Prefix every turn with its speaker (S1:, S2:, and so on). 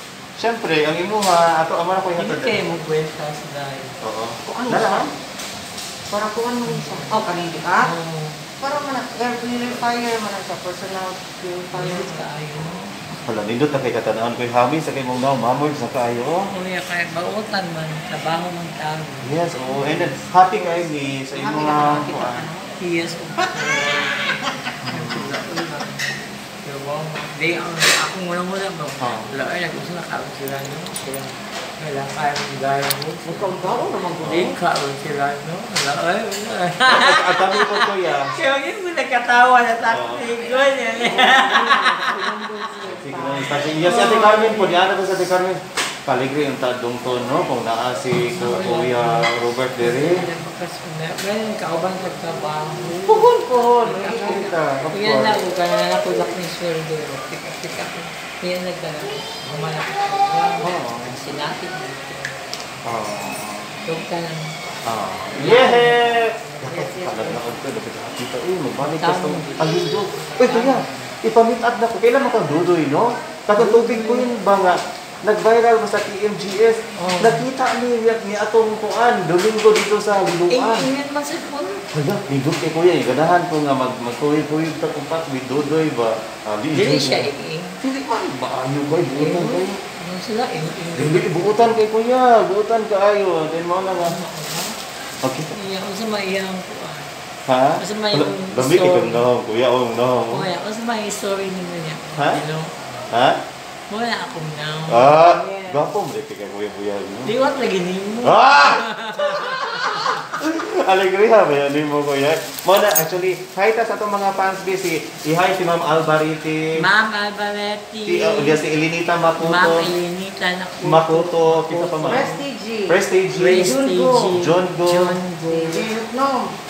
S1: Siyempre, ang imuha, ato amara ko yung
S2: Hindi
S1: hatod.
S2: kayo mo kwenta sa dahil.
S1: Oo.
S3: Ano
S1: Nala,
S3: siya? Para kuhan mo siya. Oh, kanindi ka? Para man air purifier man siya, personal purifier.
S2: Ayun kaayo.
S1: Hala, nindot na kay katanaan ko yung hami sa kay mong naw, mamor sa kayo.
S2: Kuya, kahit bautan man, trabaho man tao.
S1: Yes, oo. And then, happy kayo ni sa
S3: Happy
S1: imong
S3: ka
S1: mga.
S2: Yes. Di ang ako muna-muna ba?
S1: Ah.
S2: Wala ay gusto na karon sila. Sila wala kaya ng gaya mo.
S3: Ikaw daw naman ko.
S2: Di karon sila no. Wala ay wala.
S1: At kami po kuya.
S2: Kaya yun mo nagkatawa na tapos
S1: Oo.
S2: tigol yan.
S1: Sige na, station. Yes, Ate Carmen po. Diyan ako sa Ate Carmen. Paligre yung tadong to, no? Kung naa si Ku- Kuya Robert Dere.
S2: Ngayon kauban sa trabaho.
S1: Puhon po. Nakikita. Of
S2: Yan na
S1: course.
S2: ko kana na ko lak ni sweldo. Tika tika. Yan nagdala. Malaki.
S1: Oo.
S2: Sinapit.
S1: Ah.
S2: Tug ka lang.
S1: Ah. Yeah! Kalag na ko. Dapat nakakita. Eh, magbalik ka sa palindo. Uy, kuya. Ipamit up na ko. Kailan mo kang dudoy, no? Katong tubig ko yun ba nga? Nag-viral ba sa TMGS?
S2: Oh.
S1: Nakita ni, ni atong kuan, Domingo dito sa Liluan.
S2: Ingin man sa phone.
S1: Hala, ligot kay kuya, eh. ganahan ko nga mag magkuyog-kuyog ta kumpat with Dodoy ba? Ah, di
S2: Dili
S1: di-
S2: siya ing.
S1: Dili man ba ayo ba buutan kayo?
S2: Sila ing ing.
S1: Dili buutan kay kuya, buutan kaayo. Then mo na nga. Okay.
S2: Iya, unsa may iyang kuan.
S1: Ha?
S2: Kasi may story.
S1: kitong no, kuya oh no.
S2: Kuya, unsa may story nimo niya?
S1: Ha? Ha?
S2: Wala ako now.
S1: Ah, gapo mo kay kuya kuya. no?
S2: Diwat lagi nimo.
S1: Ah! Alegria ba yan mo kuya? Mo na actually, hi ta sa atong mga fans busy. I-hi si Ma'am Alvarite.
S2: Ma'am Alvaretti.
S1: Si, uh, si Elinita Maputo.
S2: Ma'am Elenita na
S1: Maputo, kita pa man.
S3: Prestige.
S1: Prestige.
S2: Prestige.
S1: John Go.
S2: John
S3: Si
S2: Go.
S3: Jared Nom.